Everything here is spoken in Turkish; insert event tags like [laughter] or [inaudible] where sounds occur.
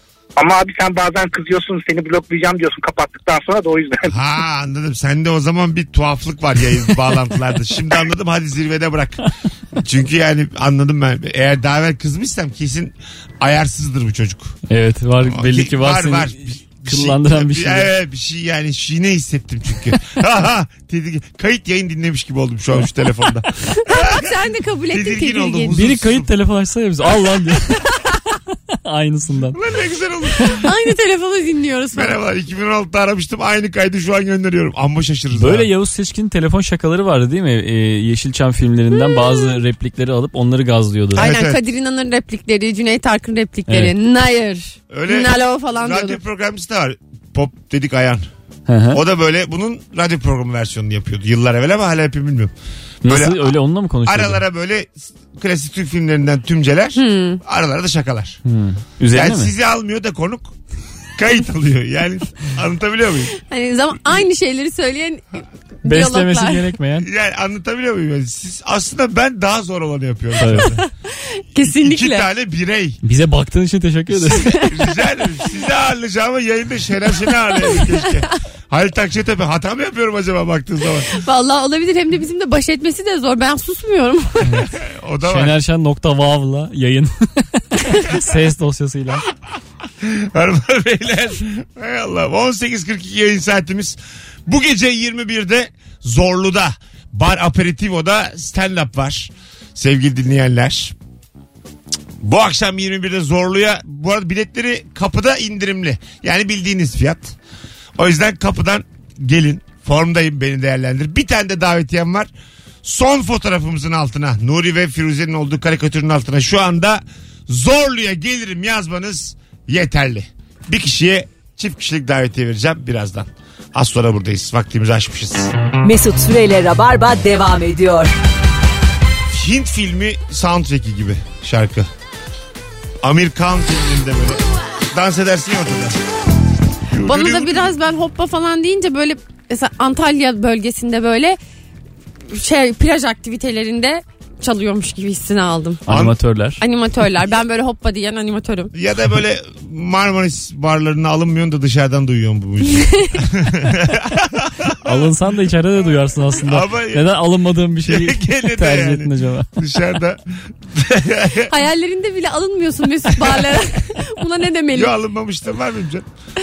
Ama abi sen bazen kızıyorsun seni bloklayacağım diyorsun kapattıktan sonra da o yüzden. Ha anladım. Sende o zaman bir tuhaflık var yayın bağlantılarda. Şimdi anladım hadi zirvede bırak. Çünkü yani anladım ben. Eğer daha evvel kızmışsam kesin ayarsızdır bu çocuk. evet var belli ki var, seni Bir şey- kıllandıran bir şey. Evet bir şey yani şiine hissettim çünkü. [laughs] Ha, ha, Tedirgin. Kayıt yayın dinlemiş gibi oldum şu an şu [laughs] telefonda. Bak sen de kabul ettin Tedirgin tedirgin. oldum. Biri kayıt telefon açsa ya bize al [laughs] lan diye. Aynısından. Ulan ne güzel olur. Aynı telefonu dinliyoruz falan. Merhabalar 2016'da aramıştım aynı kaydı şu an gönderiyorum. Amma şaşırırız. Böyle ha. Yavuz Seçkin'in telefon şakaları vardı değil mi? Ee, Yeşilçam filmlerinden bazı replikleri alıp onları gazlıyordu. Hmm. Ay- Aynen Evet, evet. Kadir İnanır replikleri, Cüneyt Arkın replikleri, Nayır, Öyle- Nalo falan Radyo diyordu. programcısı da var. Pop dedik ayağın. Hı hı. O da böyle bunun radyo programı versiyonunu yapıyordu yıllar evvel ama hala yapıyor bilmiyorum. Böyle Nasıl öyle onunla mı konuşuyordu? aralara böyle s- klasik Türk filmlerinden tümceler, aralara da şakalar. Üzerine Yani mi? sizi almıyor da konuk kayıt alıyor. [laughs] Yani anlatabiliyor muyum? Hani zaman aynı [laughs] şeyleri söyleyen Beslemesi diyaloglar. gerekmeyen. Yani anlatabiliyor muyum? Yani siz, aslında ben daha zor olanı yapıyorum. Evet. [laughs] İki [laughs] Kesinlikle. tane birey. Bize baktığın için teşekkür ederiz. Rica ederim. Sizi ağırlayacağıma yayında Şener Şen'i ağırlayayım keşke. Halit Akçetepe hata mı yapıyorum acaba baktığın zaman? Vallahi olabilir hem de bizim de baş etmesi de zor. Ben susmuyorum. [laughs] O da var. Şener Şen nokta wav'la [laughs] yayın. Ses dosyasıyla. Hanımlar beyler. Hay Allah. 18.42 yayın saatimiz. Bu gece 21'de Zorlu'da Bar Aperitivo'da stand-up var. Sevgili dinleyenler. Bu akşam 21'de Zorlu'ya bu arada biletleri kapıda indirimli. Yani bildiğiniz fiyat. O yüzden kapıdan gelin. Formdayım beni değerlendir. Bir tane de davetiyem var. Son fotoğrafımızın altına Nuri ve Firuze'nin olduğu karikatürün altına şu anda Zorlu'ya gelirim yazmanız yeterli. Bir kişiye çift kişilik davetiye vereceğim birazdan. Az sonra buradayız. Vaktimizi aşmışız. Mesut Süreyle Rabarba devam ediyor. Hint filmi soundtrack'i gibi şarkı. Amir Khan filminde böyle. Dans edersin ya ortada. Bana da biraz ben hoppa falan deyince böyle mesela Antalya bölgesinde böyle şey plaj aktivitelerinde çalıyormuş gibi hissini aldım. Animatörler. Animatörler. Ben böyle hoppa diyen animatörüm. Ya da böyle Marmaris barlarına alınmıyorsun da dışarıdan duyuyorsun bu [laughs] müziği. Alınsan da içeride de duyarsın aslında. Ama- Neden alınmadığın bir şeyi [laughs] Gene de tercih yani. ettin acaba? Dışarıda. Hayallerinde bile alınmıyorsun [laughs] Mesut barlara. Buna ne demeli? Yo alınmamıştım var mıyım canım?